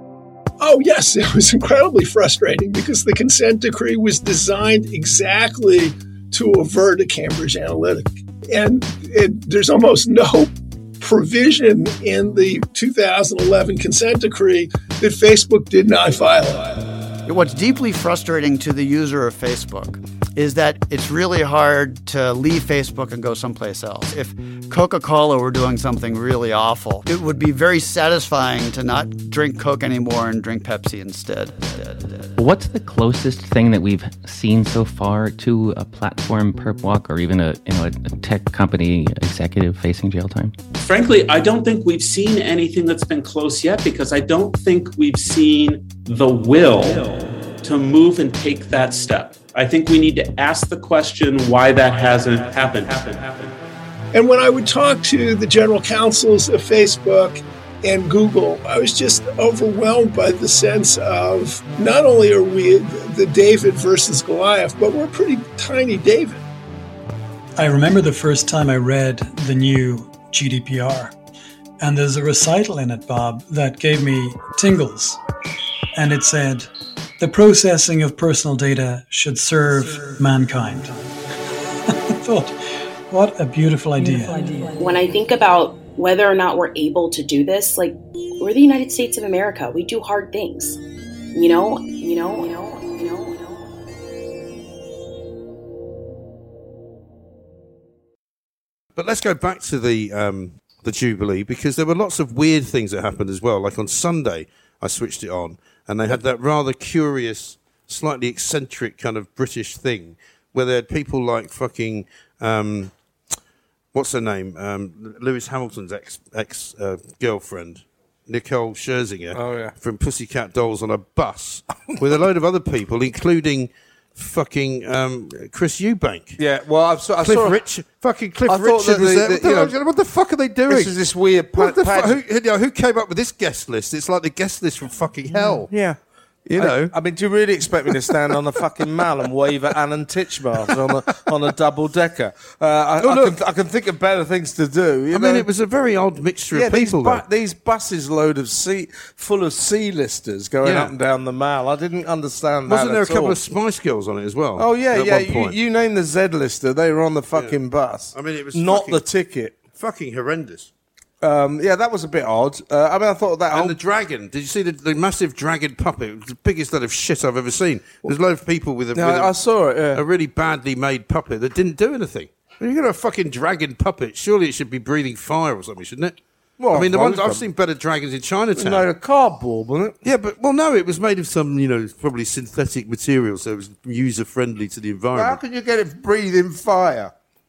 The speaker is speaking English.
Oh, yes, it was incredibly frustrating because the consent decree was designed exactly to avert a Cambridge Analytic. And it, there's almost no provision in the 2011 consent decree that Facebook did not violate. What's deeply frustrating to the user of Facebook is that it's really hard to leave Facebook and go someplace else. If Coca Cola were doing something really awful, it would be very satisfying to not drink Coke anymore and drink Pepsi instead. What's the closest thing that we've seen so far to a platform perp walk or even a, you know, a tech company executive facing jail time? Frankly, I don't think we've seen anything that's been close yet because I don't think we've seen the will to move and take that step. I think we need to ask the question why that hasn't happened. And when I would talk to the general counsels of Facebook and Google, I was just overwhelmed by the sense of not only are we the David versus Goliath, but we're a pretty tiny David. I remember the first time I read the new GDPR, and there's a recital in it, Bob, that gave me tingles. And it said, The processing of personal data should serve mankind. I thought, what a beautiful idea. When I think about whether or not we're able to do this, like we're the United States of America. We do hard things. You know, you know, you know, you know, you know. But let's go back to the um, the Jubilee because there were lots of weird things that happened as well. Like on Sunday, I switched it on, and they had that rather curious, slightly eccentric kind of British thing where they had people like fucking um, what's her name, um, Lewis Hamilton's ex ex uh, girlfriend. Nicole Scherzinger Oh, yeah. from Pussycat Dolls on a bus with a load of other people, including fucking um, Chris Eubank. Yeah, well, I've, saw- I Cliff saw Rich, fucking Cliff I thought Richard that was the- there. the- what, the, you know, hell- what the fuck are they doing? This is this weird pa- What the fuck- pageant. who, you know, who came up with this guest list? It's like the guest list from fucking hell. Mm. Yeah. You know. I, I mean, do you really expect me to stand on a fucking mall and wave at Alan Titchmarsh on a on a double decker? Uh, I, Oh, I, look. can, I can think of better things to do. you I mean, know? it was a very odd mixture yeah, of people. These, bu- though. these buses load of C full of C listers going Yeah. up and down the mall. I didn't understand that. Wasn't there a at couple all. of Spice Girls on it as well? Oh yeah, at yeah. one You, point? you name the Z lister, they were on the fucking bus. I mean, it was not fucking- the ticket. fucking horrendous. Um, yeah, that was a bit odd. Uh, I mean, I thought that. And the dragon. Did you see the, the massive dragon puppet? It was the biggest load of shit I've ever seen. There's a load of people with a, No, with a- I saw it, yeah. a really badly made puppet that didn't do anything. When you got a fucking dragon puppet, surely it should be breathing fire or something, shouldn't it? Well, I mean, the one ones of I've them. seen better dragons in Chinatown. No, the cardboard, wasn't it? Yeah, but well, no, it was made of some, you know, probably synthetic material, so it was user friendly to the How environment. can you get it breathing fire?